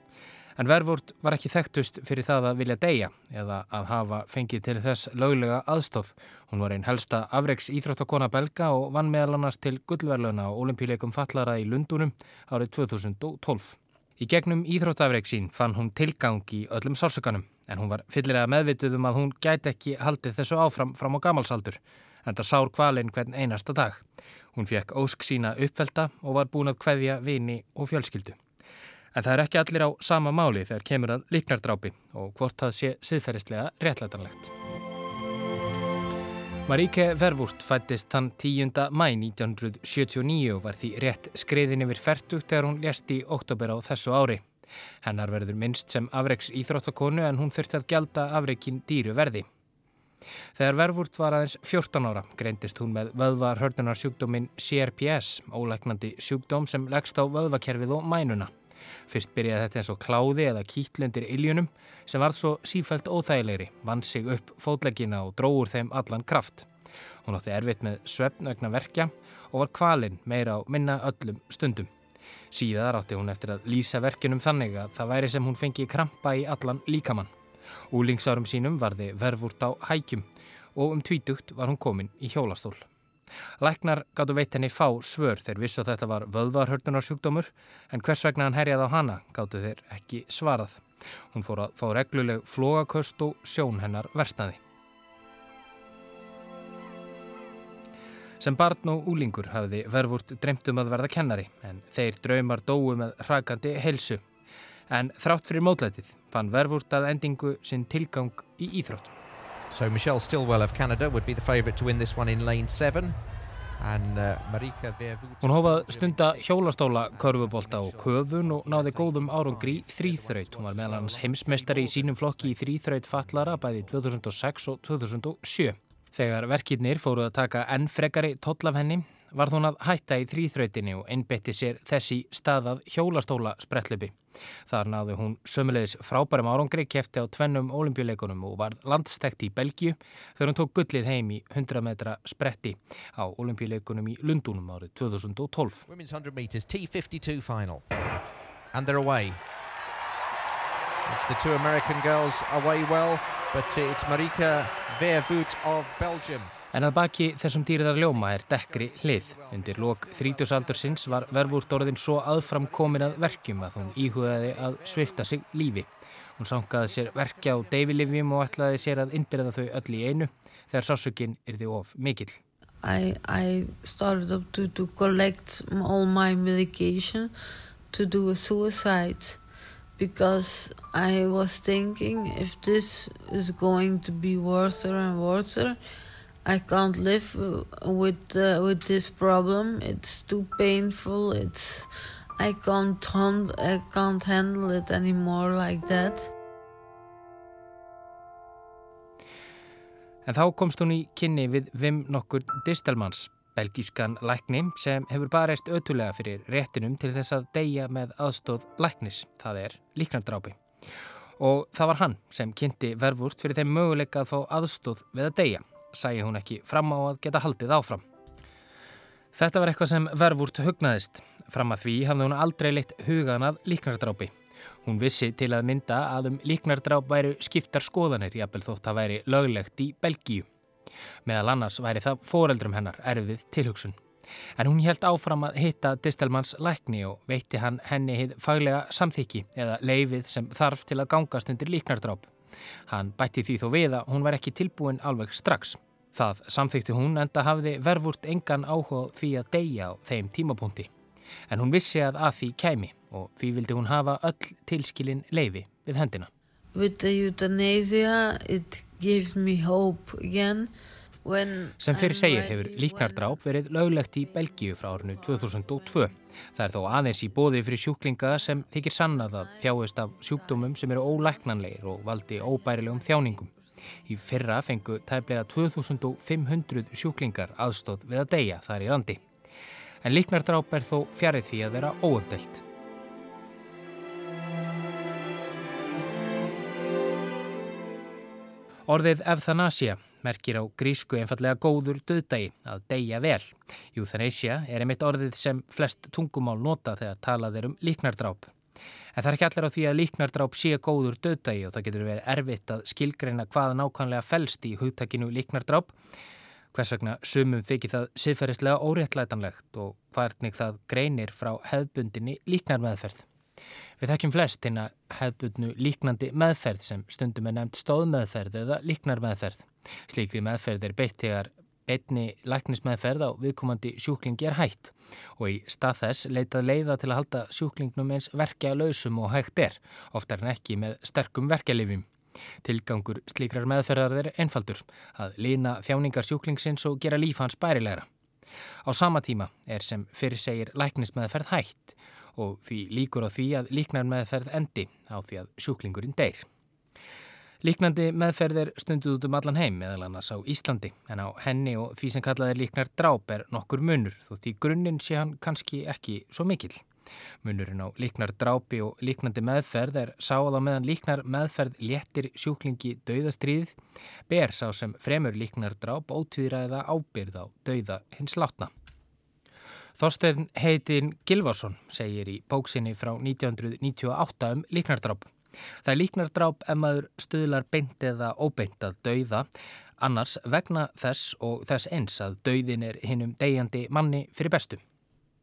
En Vervurt var ekki þekktust fyrir það að vilja deyja eða að hafa fengið til þess löglega aðstóð. Hún var einn helsta afreiks íþróttakona belga og vann meðal annars til gullverluna og olimpíleikum fallara í Lundunum árið 2012. Í gegnum íþróttafreik sín fann hún tilgang í öllum sársökanum en hún var fyllilega meðvituð um að hún gæti ekki haldið þessu áfram fram á gamalsaldur en það sár kvalinn hvern einasta dag. Hún fekk ósk sína uppfelta og var búin að kveðja vini og fjölskyldu. En það er ekki allir á sama máli þegar kemur að líknardrápi og hvort það sé siðferðislega réttlætanlegt. Maríke Vervurt fættist þann 10. mæ 1979 og var því rétt skreiðin yfir færtugt þegar hún lést í oktober á þessu ári. Hennar verður minnst sem afreiks íþróttakonu en hún þurfti að gjalda afreikin dýru verði. Þegar Vervurt var aðeins 14 ára greindist hún með vöðvar hördunarsjúkdómin CRPS, ólegnandi sjúkdóm sem leggst á vöðvakerfið og mænuna. Fyrst byrjaði þetta eins og kláði eða kýtlendir iljunum sem varð svo sífælt óþægilegri, vann sig upp fótleggina og dróður þeim allan kraft. Hún átti erfitt með svefnögna verkja og var kvalinn meira á minna öllum stundum. Síðar átti hún eftir að lýsa verkinum þannig að það væri sem hún fengi krampa í allan líkamann. Úlingsárum sínum varði verfúrt á hækjum og um tvítugt var hún komin í hjólastól. Læknar gáttu veit henni fá svör þegar vissu að þetta var vöðvarhördunarsjúkdómur en hvers vegna hann herjaði á hana gáttu þeir ekki svarað. Hún fór að fá regluleg flogaköst og sjón hennar verstaði. Sem barn og úlingur hafði verfurt dreymtum að verða kennari en þeir draumar dói með hrakandi helsu. En þrátt fyrir mótlætið fann verfurt að endingu sinn tilgang í íþróttum. So Michelle Stillwell of Canada would be the favourite to win this one in lane 7. Uh, Hún hófað stunda hjólastóla, körfubólta og köfun og náði góðum árangri þrýþraut. Hún var meðal hans heimsmeistari í sínum flokki í þrýþraut fallara bæði 2006 og 2007. Þegar verkirnir fóruð að taka enn frekari toll af henni var hún að hætta í þrýþrautinni og einbetti sér þessi staðað hjólastóla sprettlöpi. Þar náðu hún sömulegis frábærum árangri, kefti á tvennum olimpíuleikunum og var landstækt í Belgíu þegar hún tók gullið heim í 100 metra spretti á olimpíuleikunum í Lundunum árið 2012. Women's 100 meters T52 final and they're away. It's the two American girls away well but it's Marika Vervoet of Belgium En að baki þessum dýriðar ljóma er dekkri hlið. Undir lok þrítusaldur sinns var verfúrt orðin svo aðfram komin að verkjum að hún íhugaði að svifta sig lífi. Hún sangaði sér verkja á deyfilifjum og ætlaði sér að innbyrða þau öll í einu þegar sásökinn yrði of mikill. I, I started up to, to collect all my medication to do a suicide because I was thinking if this is going to be worse and worse I can't live with uh, with this problem. It's too painful. It's I can't I can't handle it anymore like that. En þá komst hún í kynni við Vim nokkur Distelmans, belgískan lækni sem hefur bara reist ötulega fyrir réttinum til þess að deyja með aðstóð læknis, það er líknardrápi. Og það var hann sem kynnti verfurt fyrir þeim möguleika að fá aðstóð við að deyja sæi hún ekki fram á að geta haldið áfram. Þetta var eitthvað sem verfúrt hugnaðist. Fram að því hafði hún aldrei leitt hugan að líknardrápi. Hún vissi til að mynda að um líknardráp væru skiptar skoðanir jafnvel þótt að væri löglegt í Belgíu. Meðal annars væri það foreldrum hennar erfið tilhugsun. En hún held áfram að hitta Distelmanns lækni og veitti hann henni hitt faglega samþykki eða leifið sem þarf til að gangast undir líknardráp. Hann bætti því þó við að hún var ekki tilbúin alveg strax. Það samþykti hún enda hafði verfurt engan áhuga því að deyja á þeim tímapunkti. En hún vissi að að því kæmi og því vildi hún hafa öll tilskilin leifi við hendina. With the euthanasia it gives me hope again. Sem fyrir segir hefur líknardráp verið löglegt í Belgíu frá árinu 2002. Það er þó aðeins í bóði fyrir sjúklinga sem þykir sannað að þjáist af sjúkdómum sem eru ólæknanleir og valdi óbærilegum þjáningum. Í fyrra fengu tæplega 2500 sjúklingar aðstóð við að deyja þar í landi. En líknardráp er þó fjarið því að vera óumdelt. Orðið efthanasia merkir á grísku einfallega góður döðdægi að deyja vel. Euthanasia er einmitt orðið sem flest tungumál nota þegar talað er um líknardráp. En það er ekki allir á því að líknardráp sé góður döðdægi og það getur verið erfitt að skilgreina hvaða nákvæmlega fælst í hugtakinu líknardráp. Hvers vegna sumum þykir það siðferðislega óréttlætanlegt og hvernig það greinir frá hefðbundinni líknarmeðferð. Við þekkjum flest hérna hefðbundnu líknandi meðferð sem stundum er nefnt stóðmeðferð eða líknarmeðferð. Slíkri meðferð er beitt þegar Einni læknismæðferð á viðkomandi sjúklingi er hægt og í stað þess leitað leiða til að halda sjúklingnum eins verkja lausum og hægt er, oftar en ekki með sterkum verkjalifjum. Tilgangur slíkrar meðferðar er einfaldur, að lína þjáningar sjúklingsins og gera líf hans bærilegra. Á sama tíma er sem fyrir segir læknismæðferð hægt og því líkur á því að líknar meðferð endi á því að sjúklingurinn deyr. Líknandi meðferð er stunduð út um allan heim meðal annars á Íslandi en á henni og því sem kallað er líknar dráp er nokkur munur þó því grunninn sé hann kannski ekki svo mikill. Munurinn á líknar drápi og líknandi meðferð er sáð á meðan líknar meðferð léttir sjúklingi dauðastriðið ber sá sem fremur líknar dráp ótvíðræða ábyrð á dauða hins látna. Þorstein heitin Gilvarsson segir í bóksinni frá 1998 um líknardráp. Það er líknardráp ef maður stuðlar beint eða óbeint að dauða, annars vegna þess og þess eins að dauðin er hinnum degjandi manni fyrir bestu.